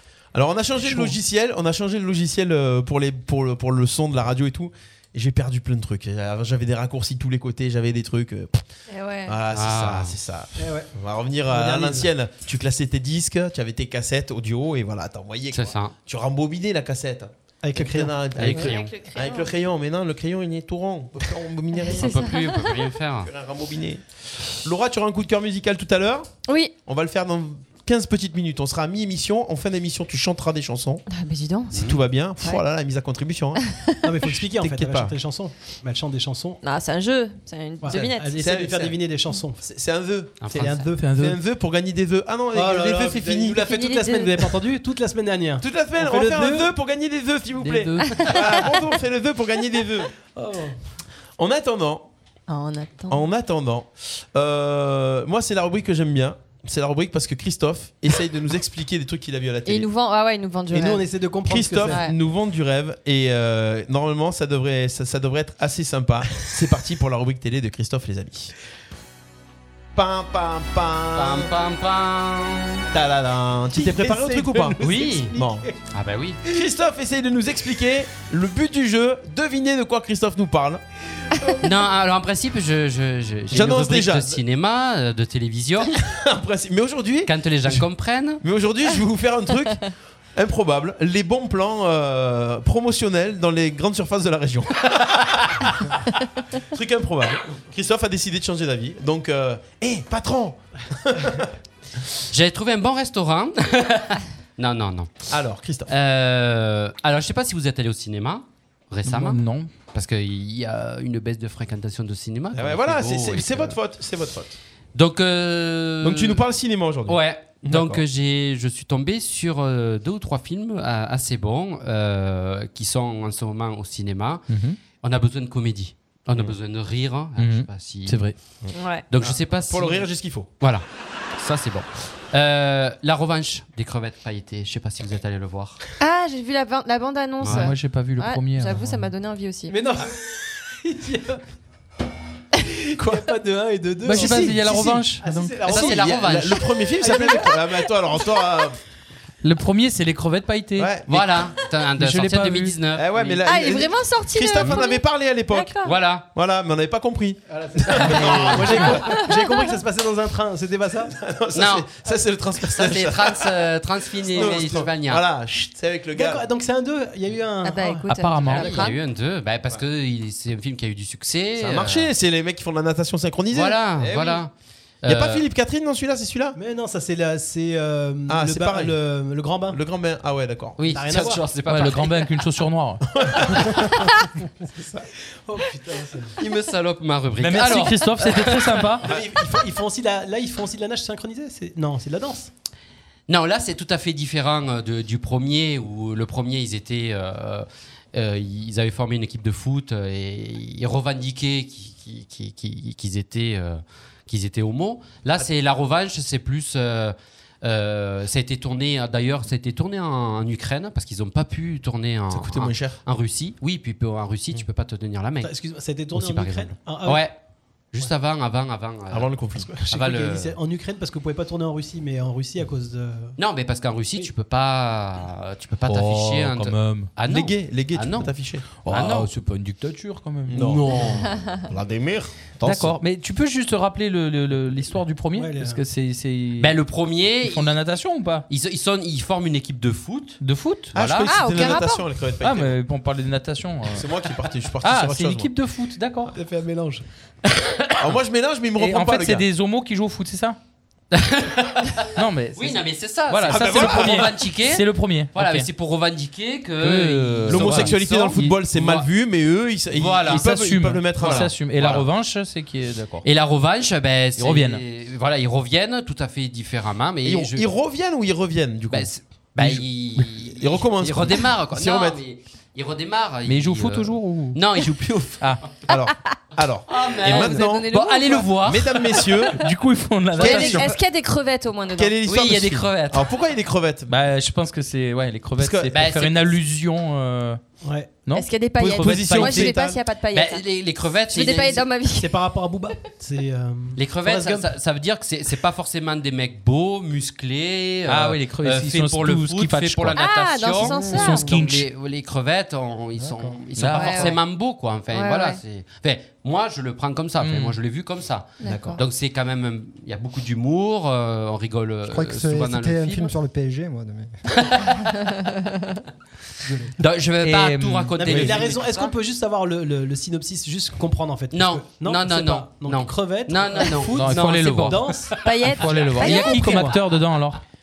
Alors, on a changé le logiciel, on a changé le logiciel euh, pour, les, pour, le, pour le son de la radio et tout. Et j'ai perdu plein de trucs. Euh, J'avais des raccourcis de tous les côtés, j'avais des trucs. euh, pff. Eh ouais. Voilà, c'est Ah. ça, c'est ça. Eh ouais. On va revenir à, Modernise. l'ancienne. Tu classais tes disques, tu avais tes cassettes audio et voilà, t'envoyais. C'est ça. Tu rembobinais la cassette. Avec le Rien crayon. à- Avec, Avec le le crayon. crayon. Avec le crayon, mais non, le crayon il est tout rond. On peut pas rembobiner rien. C'est On peut ça. plus- on peut rien faire. Tu l'as rembobiné. Laura, tu auras un coup de cœur musical tout à l'heure. Oui. On va le faire dans 15 petites minutes. On sera à mi-émission. En fin d'émission, tu chanteras des chansons. Ah, mais dis donc. Si Mhm. tout va bien. Pff, Ouais. Oh là là, mise à contribution. hein. Non, mais faut expliquer en fait. T'inquiète Elle va pas. chanter des chansons. Mais elle chante des chansons. Ah, c'est un jeu, c'est une Ouais. devinette. Elle essaie de lui faire c'est- deviner des chansons. C'est c'est un vœu. C'est un vœu. C'est un vœu pour gagner des vœux. Ah non, Oh là les là, vœux, c'est putain, fini. Il nous l'a fait toute la semaine, vous avez pas entendu Toute la semaine dernière. Toute la semaine, on, va faire un vœu Ah pour gagner des vœux, s'il vous plaît. Voilà, bonjour, on fait le vœu pour gagner des vœux. En attendant, Ah, En attendant. En attendant, euh, moi c'est la rubrique que j'aime bien. C'est la rubrique parce que Christophe essaye de nous expliquer des trucs qu'il a vu à la Et télé. il nous vend, ah ouais, il nous vend du Et nous, rêve. on essaie de comprendre ce que Christophe c'est. nous vend du rêve et euh, normalement ça devrait, ça, ça devrait être assez sympa. c'est parti pour la rubrique télé de Christophe les amis. Pam pam pam. Pam pam Tadadam. Hein, Tu t'es préparé au Essaye truc ou de pas nous Oui. expliquer. Bon. Ah bah oui. Christophe essaye de nous expliquer le but du jeu. Devinez de quoi Christophe nous parle. Non, alors en principe, je, je, je- j'ai une J'annonce rubrique déjà. de cinéma, euh, de télévision. en principe. Mais aujourd'hui. Quand les gens comprennent. Mais aujourd'hui, je vais vous faire un truc improbable les bons plans euh, promotionnels dans les grandes surfaces de la région. truc improbable. Christophe a décidé de changer d'avis. Donc, euh, hé, patron J'avais trouvé un bon restaurant. non, non, non. Euh, Alors, Christophe. alors, je sais pas si vous êtes allé au cinéma récemment. Non. Parce qu'il y a une baisse de fréquentation de cinéma. Eh quand ben il voilà, fait c'est beau c'est- et c'est que- votre faute. C'est votre faute. Donc, euh, Donc, tu nous parles cinéma aujourd'hui. Ouais. Donc D'accord. euh, j'ai, je suis tombé sur euh, deux ou trois films euh, assez bons euh, qui sont en ce moment au cinéma. Mhm. On a besoin de comédie. On a Mhm. besoin de rire. hein, Mhm. je sais pas si- C'est vrai. Ouais. Donc je sais pas si... Pour le rire, j'ai ce qu'il faut. Voilà. Ça c'est bon. Euh, la revanche des crevettes pailletées. Je sais pas si vous êtes allé le voir. Ah, j'ai vu la, ban- la bande-annonce. Ouais, moi, j'ai pas vu le premier, hein. J'avoue, alors. ça m'a donné envie aussi. Mais non Quoi Il n'y a pas de 1 et de hein. 2. euh, Bah, je sais pas, il y a la revanche. Donc- Ah, ça, c'est la revanche. Le premier film s'appelait Les Crevettes. Ah, mais toi, alors, toi. euh, Le premier, c'est les crevettes pailletées. Voilà. T'as un- Mais je l'ai sorti en pas vu. 2019. Eh ouais, mais là, Ah, il est vraiment sorti. Christophe le en avait premier parlé à l'époque. D'accord. Voilà. Voilà, mais on n'avait pas compris. Moi, j'ai com- j'ai compris que ça se passait dans un train, c'était pas ça Non, ça, Non. c'est- ça, c'est le transpersonnage. Ça c'est trans, euh, transfini Non, et non. Hispania. Voilà, chut, c'est avec le gars. D'accord, donc c'est un 2, il y a eu un. Ah bah, écoute, Ah euh, oui, Il y a eu un 2, parce que il- c'est un film qui a eu du succès. Ça a euh, marché, c'est les mecs qui font de la natation synchronisée. Voilà, Eh oui. voilà. Y a Euh, pas Philippe Catherine dans celui-là, c'est celui-là Mais non, ça c'est la, c'est euh, Ah, le, c'est bar- pareil. le, le grand bain. Le grand bain, ah ouais, d'accord. Oui, Ça a rien tiens, à voir. genre, c'est pas Ouais, le pareil. grand bain avec une chaussure noire. Oh putain. c'est- Il me salope ma rubrique. Mais merci Alors, Christophe, c'était très sympa. Mais ils, ils font, ils font aussi la, là, ils font aussi de la nage synchronisée. c'est- Non, c'est de la danse. Non, là, c'est tout à fait différent euh, de- du premier, où le premier, ils étaient. euh, euh, ils avaient formé une équipe de foot euh, et ils revendiquaient qui- qui- qui- qui- qu'ils étaient, euh, qu'ils étaient homo. Ah. Là, c'est la revanche, c'est plus. euh, euh, ça a été tourné, d'ailleurs, ça a été tourné en, en Ukraine parce qu'ils n'ont pas pu tourner en, Ça coûtait en- moins cher. en Russie. Oui, puis puis en Russie, tu peux pas te tenir la main. Mm. Attends, excuse-moi, ça a été tourné en par Ukraine exemple. Ah, ah oui. Ouais, juste avant, avant, avant. euh, Avant le conflit. Je sais avant pas qui a le- dit ça, En Ukraine parce que vous pouvez pas tourner en Russie, mais en Russie à cause de. Non, mais parce qu'en Russie, tu peux pas, tu peux pas Oh, t'afficher. un- quand même. Oh, Ah non. Les gays, les gays, Ah tu non. peux t'afficher. Ah non. c'est pas une dictature quand même. Non. Vladimir. D'accord, mais tu peux juste rappeler le- le- le- l'histoire du premier Parce que c'est. c'est- Ben, le premier, Ils font de la natation ou pas ils, ils, sont, ils forment une équipe de foot. De foot Ah, je croyais que c'était aucun la natation, rapport. les crevettes Ah, pailletées. mais on parlait de natation. euh. C'est moi qui suis parti, je suis parti Ah, sur autre c'est chose, une équipe de foot, d'accord. T'as fait un mélange. moi. Alors moi je mélange, mais il me Et reprend en pas fait, le c'est gars. des homos qui jouent au foot, c'est ça non mais Oui, non, mais c'est ça. Voilà, c'est ça pour c'est le premier. revendiquer. C'est le premier. Voilà, ok. mais c'est pour revendiquer que. Que- ils- L'homosexualité ils dans sont- le football, c'est mal vu, mais eux, ils, ils- Voilà. ils peuvent, ils peuvent le mettre à Voilà. Et la Voilà. revanche, c'est qui est d'accord. Et la revanche, ben, c'est- reviennent. Voilà, ils reviennent tout à fait différemment. Mais Ils, je- ils reviennent ou ils reviennent du coup ben, Ils- ils, Ils recommencent. ils redémarrent. Quoi. S'ils Non, remettent. mais ils euh, redémarrent. Mais ils jouent au foot toujours ou Non, ils jouent plus au foot. Ah. Alors, alors. Ah, merde, et vous avez maintenant, donné le Oh, Bon, nom, allez quoi. le voir. Mesdames, messieurs, du coup, ils font de la quelle est, Est-ce est-ce qu'il y a des crevettes au moins dedans quelle est l'histoire de ce film Alors pourquoi il y a des crevettes Bah, je pense que c'est ouais, les crevettes, Parce que- c'est pour Bah, faire c'est- une allusion. euh, Non. Est-ce qu'il y a des paillettes Position Moi, je sais pas fétale. s'il n'y a pas de paillettes. hein. Ben, les- les crevettes, Je veux des ils- paillettes dans ma vie. C'est par rapport à Booba. C'est. euh, Les crevettes, Forrest ça, Gump. ça- ça veut dire que c'est c'est pas forcément des mecs beaux, musclés. euh, Ah oui, les crevettes, ils faits sont pour le tous foot, ski patch, faits pour la quoi. Ah, natation. dans ce sens-là. Ils sont Donc, skinch. les, les crevettes, on- ils sont, ils sont D'accord. pas Ouais, forcément ouais. beaux, quoi. Enfin, Ouais, voilà. ouais. c'est- Enfin, moi, je le prends comme ça. Enfin, Mm. moi, je l'ai vu comme ça. D'accord. Donc c'est quand même, il y a beaucoup d'humour. euh, on rigole euh, Je crois que c'est- souvent dans le c'était un film. film sur le PSG, moi. non, mais- Donc, Euh, je vais pas Et, tout euh, hum, raconter. non, mais le il a film et raison. tout Est-ce ça. qu'on peut juste avoir le, le- le synopsis, juste comprendre en fait parce Non. que- Non, on non, sait non. pas. Donc Non. crevettes, Non, non, non. foot, Non, il faut aller c'est le bon. voir. danse, Il faut aller le voir. Il y a qui comme acteur dedans alors